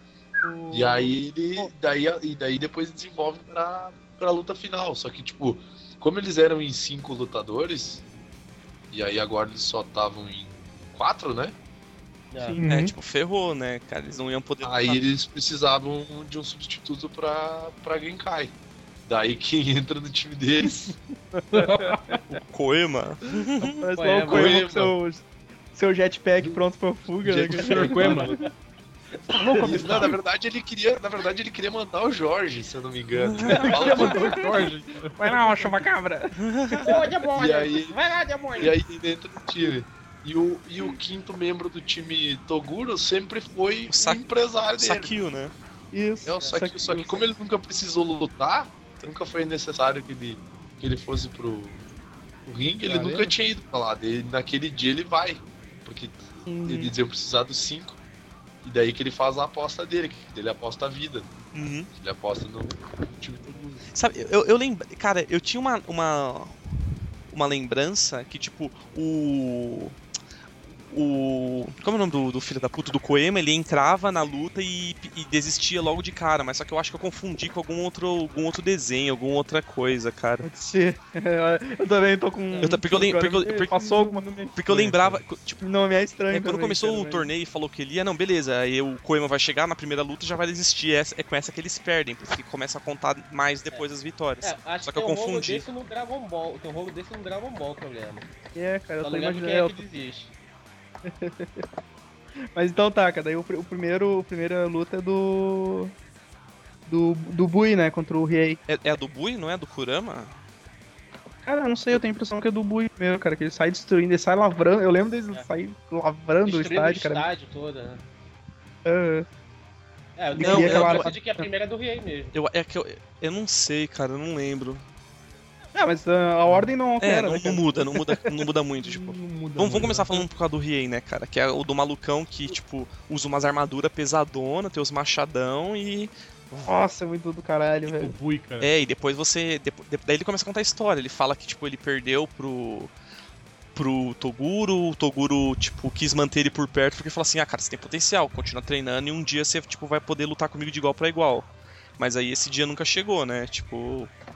O- E aí ele. Daí, e daí depois desenvolve pra, pra luta final. Só que, tipo, como eles eram em cinco lutadores, e aí agora eles só estavam em quatro, né? É. Uhum. É, tipo, ferrou, né, cara? Eles não iam poder. Aí eles precisavam de um substituto pra, pra Genkai. Daí quem entra no time deles. Koema. um Parece Poema. lá o Coelho com seu, seu jetpack pronto pra fuga, né? Jack cara? Senhor Koema. Ele- não, na verdade ele queria, na verdade ele queria mandar o Jorge, se eu não me engano. Fala pro Jorge. Vai não, chupacabra! Ô, demônio! E aí- Vai lá, demônio! E aí ele entra no time. E o, e o quinto membro do time Toguro sempre foi O o, Sa- empresário dele. Saquio, né? Isso. É, o Saki- Saki- só que como ele nunca precisou lutar, nunca foi necessário que ele, que ele fosse pro, pro ringue, ele Tá nunca vendo? tinha ido pra lá. Ele- naquele dia ele vai. Porque Hum. eles iam precisar dos cinco. E daí que ele faz a aposta dele, que ele aposta a vida, Uhum. ele aposta no time do mundo. Sabe, eu, eu lembro. Cara, eu tinha uma, uma. Uma lembrança que, tipo, o. o. Como é o nome do, do filho da puta do Koema? Ele entrava na luta e, e desistia logo de cara, mas só que eu acho que eu confundi com algum outro, algum outro desenho, alguma outra coisa, cara. Pode ser. Eu também tô com. Eu tá- porque eu lem- porque eu- porque- Passou alguma no meu Porque eu lembrava. co- Tipo, nome é estranho. é, quando também, começou cara, o mas- torneio e falou que ele ia, não, beleza, aí o Koema vai chegar na primeira luta e já vai desistir. Essa- É com essa que eles perdem, porque começa a contar mais depois das vitórias. É, acho Só que que eu tem um rolo confundi. desse no Dragon Ball. Tem um rolo desse no Dragon Ball tá que eu lembro. É, cara, eu Só tô não lembro imaginando. quem é que desiste. Mas então tá, cara. Daí o, pr- o primeiro, a primeira luta é do. Do, do Bui, né? Contra o Riei. É, é a do Bui, não é a do Kurama? Cara, eu não sei, eu tenho a impressão que é do Bui primeiro, cara. Que ele sai destruindo, ele sai lavrando. Eu lembro dele É. sair lavrando Destruindo o estádio, cara. todo, né? Ah, É, eu Não, não, é eu aquela- decidi que a primeira é do Riei mesmo. Eu, é que eu, eu não sei, cara, eu não lembro. Ah, mas ah, a ordem não altera, É, não, né, não cara? muda, não muda, não muda muito, tipo. Vamos, vamos começar falando por causa do Riei, né, cara? Que é o do malucão que, tipo, usa umas armaduras pesadona, tem os machadão e. Nossa, é muito do caralho, velho. O Bui, cara. É, e depois você. depo- de- Daí ele começa a contar a história. Ele fala que, tipo, ele perdeu pro. pro Toguro. O Toguro, tipo, quis manter ele por perto porque falou assim: ah, cara, você tem potencial, continua treinando e um dia você, tipo, vai poder lutar comigo de igual pra igual. Mas aí esse dia nunca chegou, né? Tipo,